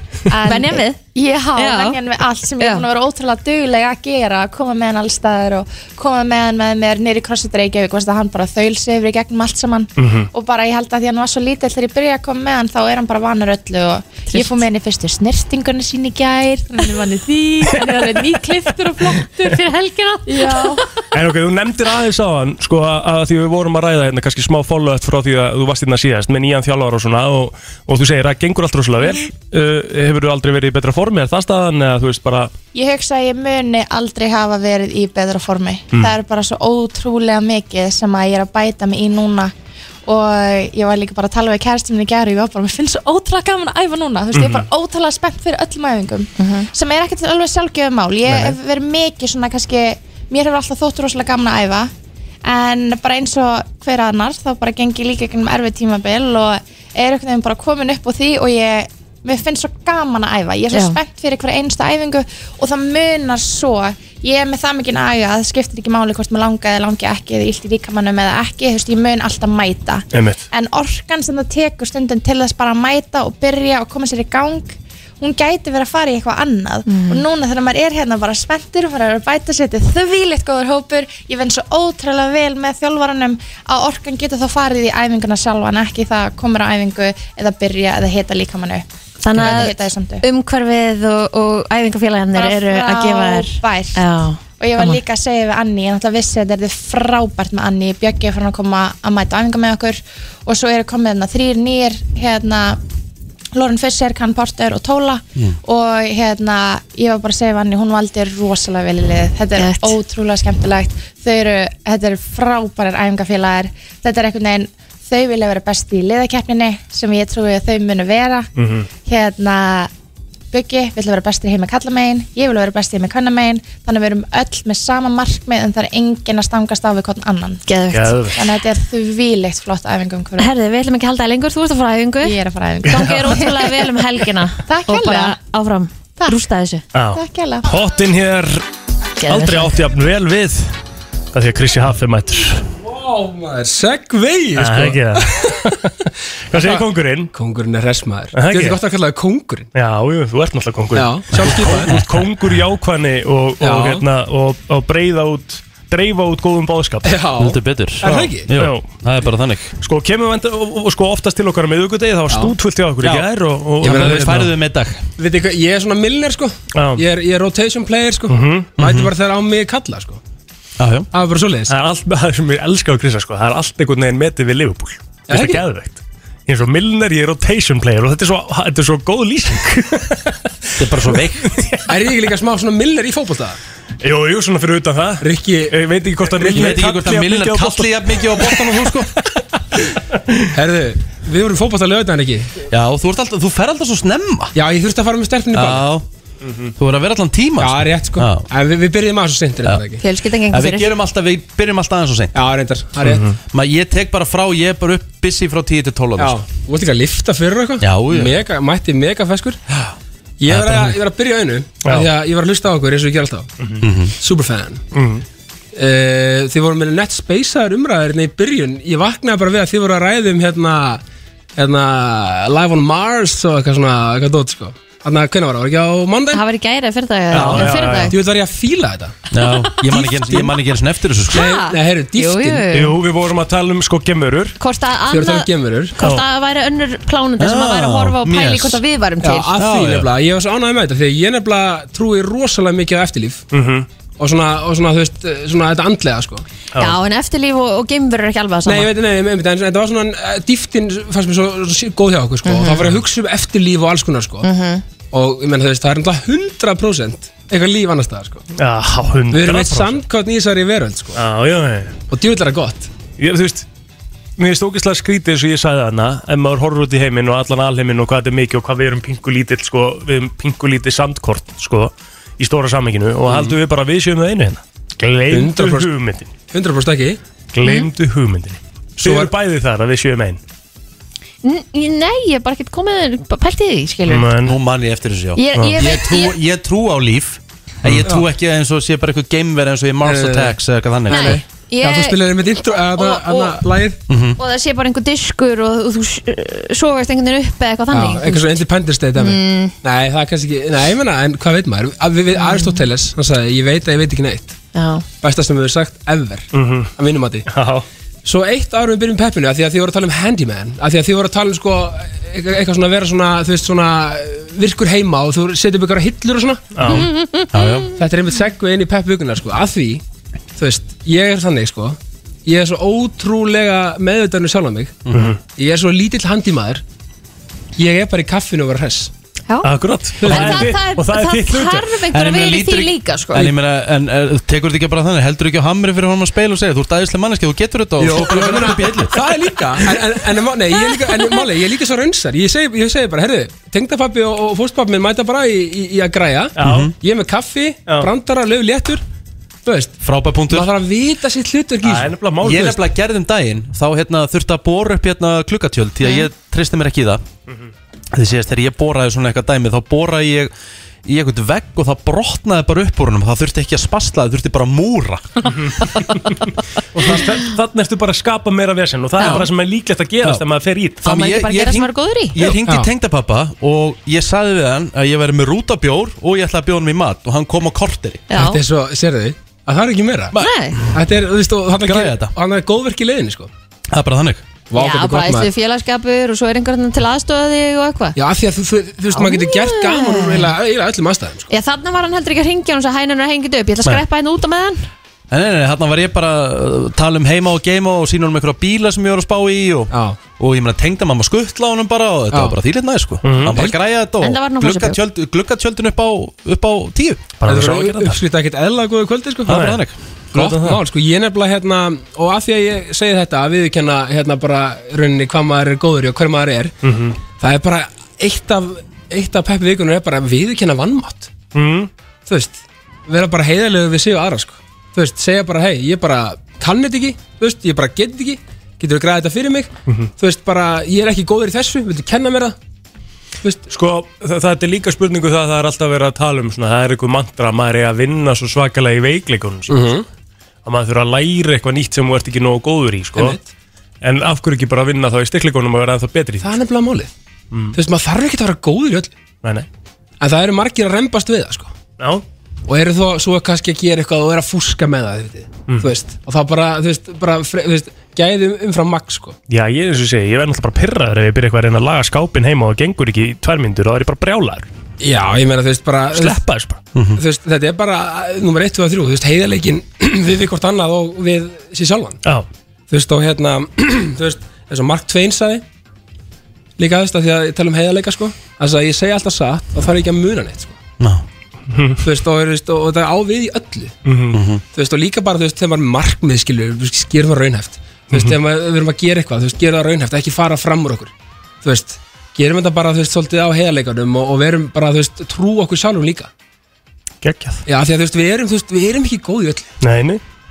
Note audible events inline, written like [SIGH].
En- Venjan við? Já, Já. venjan við allt sem ég er búin að vera ótrúlega dugleg að gera að koma með hann alls staðar og koma með hann með mér nýri crossfit Reykjavík veist að hann bara þaulsi yfir í gegnum allt saman Mhm. og bara ég held að því að hann var svo lítill þegar ég byrjaði að koma með hann þá er hann bara vanur öllu og ég fór með hann í fyrstu snirtingunni sín í gær þannig að hann er vanur því, hann er vanur nýkliftur [LAUGHS] og flottur fyrir helgina Já, En ok, þú nefndir aðeins á hann sko að að því við vorum að ræða hérna kannski smá follow-up frá því að þú varst hérna síðast með nýjan þjálfar og svona og, og þú segir að gengur allt rosalega vel uh, Hefur þú aldrei verið í betra formi, er það staðan eða þú veist bara Ég hugsa að ég muni aldrei hafa verið í betra formi. Mm. Það er bara svo ótrúlega mikið sem að ég er að bæta mig í núna og ég var líka bara að tala við kærastinn minn í gæri og ég var bara, mér finnst svo ótrúlega gaman að æfa núna, þú veist, ég er bara ótrúlega spennt fyrir öllum æfingum sem er ekkert alveg sjálfgjöfum mál. Ég Mhm. Nei. hef verið mikið svona kannski, mér hefur alltaf þótt rosalega gaman að æfa en bara eins og hver annar þá bara gengi líka ekki um erfið tímabil og er einhvern veginn bara komin upp á því og ég, mér finnst svo gaman að æfa ég er svo Já. spennt fyrir hverja einsta æfingu og það munar svo ég er með það mikið að það skiptir ekki máli hvort maður langa eða langi ekki eða illt í líkamannum eða ekki, þú veist, ég mun alltaf mæta Einmitt. en orkan sem það tekur stundum til þess bara að mæta og byrja og koma sér í gang hún gæti verið að fara í eitthvað annað Mm. og núna þegar maður er hérna bara spenntur og maður er að bæta sér til þvílitt góður hópur ég vinn svo ótrúlega vel með þjálfaranum að orkan getur þá farið í æfinguna sjálfa en ekki það að komur á æfingu eða byrja eða hita líkamann upp Þannig Eða að hita í samt upp. umhverfið og, og æfingafélagarnir Bara eru að gefa þér frábært. Já, og ég var gaman. líka að segja við Anni, ég náttúrulega vissi að þetta er frábært með Anni, Bjöggi er frá að koma að mæta á æfinga með okkur og svo eru komið hérna þrýr nýr hérna Lauren Fischer, Kann Porter og Tóla Mm. og hérna ég var bara að segja við Anni, hún valdi rosalega vel í liðið, þetta er Gett. ótrúlega skemmtilegt þau eru, þetta eru frábærar æfingafélagar, þetta er einhvern veginn þau vilja vera best í liðakeppninni sem ég trúi að þau munu vera Mhm. hérna Buggi vill vera bestur heima kallamegin, ég vil vera bestur heima kannamegin, þannig að við erum öll með sama markmið en það er engin að stangast á við hvern annan. Geðvegt. Geðvegt. Þannig að þetta er þvílegt flott æfingum hverju. Herði, við ætlum ekki að halda það lengur, þú ert að fara á æfingu Ég er að fara á æfingu. Gangi er ótrúlega vel um helgina [LAUGHS] Takk Og bara áfram, rústa þessu Já. Takk hella Hottinn hér Aldrei átti jafn vel við Það því að Krissi Haff er mættur Ó maður, segvegi sko. Það er ekki það [LAUGHS] Hvað segir kongurinn? Kongurinn er resmaður Það er Þetta ekki. er gott að kalla það kongurinn Já, jú, þú ert náttúrulega kongur Já, sjálfskipaður. Þú ert kongur í ákvæðni og, Já. og, hérna, og, og breyða út dreifa út góðum báðskap Já Heldur betur Er það ekki? Jú, það er bara þannig Sko, kemur venda, og, og, og sko oftast til okkar á miðugudegi Það var stútvöld hjá okkur í Já. gær og, Mhm. og Ég meina, og- færðu með um dag Veit ekki, ég er svona millner sko ég er, ég er rotation player Mhm, sko Mæti bara þegar á mig kalla sko Það er bara svoleiðis Það er allt það sem ég elska á Krissa sko Það er allt einhvern veginn metið við Liverpool Þetta er ekki? geðveikt Ég er svo Milner, ég er rotation player og þetta er svo, þetta er svo góð lýsing Þetta er bara svo [LAUGHS] veik Er ég ekki líka smá svona millner í fótbolta? Jú, jú, svona fyrir utan það Rikki Ég veit ekki hvort að Ég veit ekki hvort að jafn Milner mikið á bolta. kalli jafn mikið á boltan og þú sko Herðu, við vorum fótbolta lögðan ekki Já, þú, ert alltaf, þú fer alltaf svo snemma Já, ég þurfti að fara með stelpunni í Já, Mhm. þú voru að vera allan tíma Já, rétt sko En við, við byrjum aðeins og sentir þetta ekki Fjölskyldan Ja, gengur við fyrir gerum alltaf, við byrjum alltaf aðeins og seint Mhm. Já, reyndar, það er rétt. Ég tek bara frá, ég er bara upp busy frá 10 til 12 Já, þú veist ekki að lifta fyrir eitthvað Já, já. mega, Mætti mega feskur Það er Ég var, bara að, þannig. ég var að byrja á einu Já. af Því að ég var að hlusta á okkur eins og ég ger alltaf Mhm. Superfan Mhm. uh, Þið voru með nett speysaðar umræðir hérna í byrjun Ég vaknaði bara við að þið voru að ræða um hérna, hérna Live on Mars og eitthvað svona eitthvað dót sko Þannig að hvernig var það? Var ekki á mándaginn? Það var í gæri fyrir dag Já, já, fyrir Þú veit var ég að fíla þetta Já, ég man ekki einu- ég man ekki eins og eftir þessu sko Ha? Nei, nei, heyrðu, Jú, dýptin. jú. Jú, við vorum að tala um sko gemurur Hvort að Þið voru að tala um annað gemurur Hvort að það væri önnur plánandi sem að væri að horfa og pæli hvort að við varum til Já, að því nefnilega, ég var svo ánægð með þetta Þegar ég nefnilega trúi rosalega mikið á eftirlíf -hmm. og, svona, og svona, þú veist, eh, svona þetta andlega sko. Já, en eftirlíf og, og geimverur er ekki alveg að Nei, sama ég veit, nei, nei, nei, þetta var svona eh, dýftin fannst mér svo, svo sí- góð hjá okkur sko. og Mhm. það var að hugsa um eftirlíf og alls konar sko. Mhm. og ég menn, þú veist, það er náttúrulega 100% eitthvað líf annars staðar sko. Já, 100% Við erum eitt samkvæmt í þessari veröld sko. Já, já, já Og djúvill er það gott Ég, þú veist Mér finnst ógeðslega skrítið eins og ég sagði þarna ef maður horfður út í heiminn og allan alheiminn og hvað þetta er mikið og hvað við erum pingulítill sko, við erum pingulítið sandkort sko, í stóra saminginu Mhm. og haldum við bara að við séum það einu hérna Gleimdu 100% hugmyndin 100% ekki Gleimdu hugmyndin Svo eru bæði þar að við séum ein N- Nei, ég er bara ekkert komið pælt í því, skilur Nú man ég eftir þessu, já Ég- ég ég, veit- trú, ég- ég trú á líf En ég trú ekki eins og sé bara eitthvað gameverð eins og í Mars Mm. Nei, nei, nei. Attacks eða eitthvað þannig Nei, sko. Mm. ég- Já, þú spilaðir einmitt intro eða annað lagið Mhm. og það sé bara einhver diskur og, og þú s- sogast einhvern veginn upp eða eitthvað Já, þannig eitthvað svona Independence Day dæmi Mm. Nei, það er kannski ekki, nei, ég menna, en hvað veit maður Að Við, við Aristoteles, hann sagði, ég veit að ég veit ekki neitt Já. Besta sem við hefur sagt ever Mhm. Að minnum að því Svo eitt árum við byrjum peppinu, að því að þið voru að tala um handyman Að því að þið voru að tala um sko Eitthvað eitthvað svona að vera svona, þú veist, svona e, Virkur heima og þú setjum upp ykkur hillur og svona Já. Já, já. Þetta er einmitt seggu inn í peppvikunar sko Að því, þú veist, ég er þannig sko Ég er svo ótrúlega meðvitaðinu sjálf á mig Mhm. Ég er svo lítill handímaður Ég er bara í kaffinu og vera hress Já. Akkurat En það, það, það, En þarf einhver ég meina, að vilja því lítur ekki- líka sko. En ég meina, en er, tekur þetta ekki bara þannig Heldur ekki á hamri fyrir honum að speila og segja Þú ert æðislega manneski, þú getur þetta og Jó, svo bara ég verður meina, upp í hillu það er líka En, en, en, en, nei, ég er líka, en máli, ég er líka svo raunsar Ég segi, ég segi bara, herðu, tengdapappi og, Mhm. og fóstpappi minn mæta bara í, í, í að græja Já. Ég er með kaffi, brandara, lög léttur þú veist Frábær punktur Maður þarf að vita sitt hlutverk í Ég er mál, þú veist. nefnilega gerðum daginn Þá hérna, þurfti að bóra upp hérna klukkatjöld Því að Mhm. ég treysti mér ekki í það Þið séðast þegar ég bóraði svona eitthvað dæmi Þá bóraði ég í einhvern vegg og það brotnaði bara upp úr húnum Það þurfti ekki að spasla, það þurfti bara að múra og það, þannig ertu bara að skapa meira vesen og það Já. er bara sem er líklegt að gerast Já. þegar maður fer í þetta. Þannig ég- ég hring- Ég ringdi í tengdapappa og ég sagði við hann að ég væri með rútabjór og ég ætlaði að bjóða hann í mat og hann kom á korteri Já. Þetta er svo, sérðu þið, að það er ekki meira Nei. Þetta er, þú veist, og hann er, Græja ekki- hann er góðverk í leiðinni, sko Það er bara þannig Vá, Já, hvernig gott bara maður- æstu félagskapur og svo er einhvern til aðstofa þig og eitthvað Já, af því að þú, þú, þú veist, maður getur gert gaman úr eiginlega eiginlega öllum aðstæðum, sko. Já, þarna var hann heldur ekki að ringja hann og sagði hænun er hengið upp, ég ætla að Nei. skreppa hérna út á með hann En nei, nei, þarna var ég bara að tala um heima og geima og sína honum einhverja bíla sem ég var að spá í og, og ég meina tengda mamma skuttla honum bara og þetta Já. Mhm. var bara þýlitt næði sko hann bara græja Enda var þetta hann og að fá sér glugga, tjöld, glugga tjöldin upp á, upp á tíu Bara Þetta það var var uppskrift ekkert eðla góðu kvöldi, sko Það er bara þannig. Gott Gott að það. mál, sko, ég nefnilega hérna Og af því að ég segi þetta, að viðurkenna hérna bara rauninni hvað maður er góður í og hver maður er [LAUGHS] Mhm. Það er bara, eitt af, eitt af peppi vikunum er bara að viðurkenna vannmátt Mm. Þú veist, vera bara heiðarlegu við sig og aðra, sko Þú veist, segja bara, hei, ég bara kann þetta ekki Þú veist, ég bara get þetta ekki Getur við græðið þetta fyrir mig Mm. Þú veist, bara, ég er ekki góður í þessu, viltu kenna mér það Sko, það, það er líka spurningu það að það er alltaf verið að tala um svona, það er einhver mantra að maður er að vinna svo svakalega í veikleikunum mm Mhm. að maður þurfa að læra eitthvað nýtt sem þú ert ekki nógu góður í sko. Einmitt. en af hverju ekki bara að vinna þá í styrkleikunum og vera ennþá betri í því? Það er nefnilega málið Þú veist, maður þarf ekki að vera góður í öllu mm. Nei, nei. En það eru margir að rembast við það, sko Já. Og eru þó svo kannski að gera eitthvað og eru að fúska með það, þið vitið. Mm. þú veist Og það bara, þú veist, bara, fre- þú veist, gæði umfram max, sko Já, ég eins og segi, ég verð náttúrulega bara pyrraður ef ég byrja eitthvað að reyna að laga skápin heima og það gengur ekki í tvær myndur og það er ég bara brjálaður Já, ég meina, þú veist, bara Sleppa þess bara Þú veist, þetta er bara eh, nummer 1, 2 og 3 Þú veist, heiðarleikin [CLEARS THROAT] við við hvort annað og við sér sjálfan Já. Þú veist, og hérna, [CLEARS THROAT] þú veist, eins og Mark Twain sagði Líka, þú veist, að því að ég tala um heiðarleika, sko Þannig að ég segi alltaf satt og þarf ég ekki að muna neitt, sko Þú veist, og, þú veist, og, og það á við í öllu þú veist, og líka bara, þú veist, þegar maður er markmið skilur, skýrðum það raunhæft þú veist, þegar maður, við erum að gera eitthvað, þú veist, gera það raunhæft ekki fara fram úr okkur, þú veist gerum þetta bara, þú veist, svolítið á heiðarleikanum og, og verum bara, þú veist, trú okkur sjálfum líka Gekkjað Já, af því að þú veist, við erum, þú veist, við erum ekki góð í öllu Nei, nei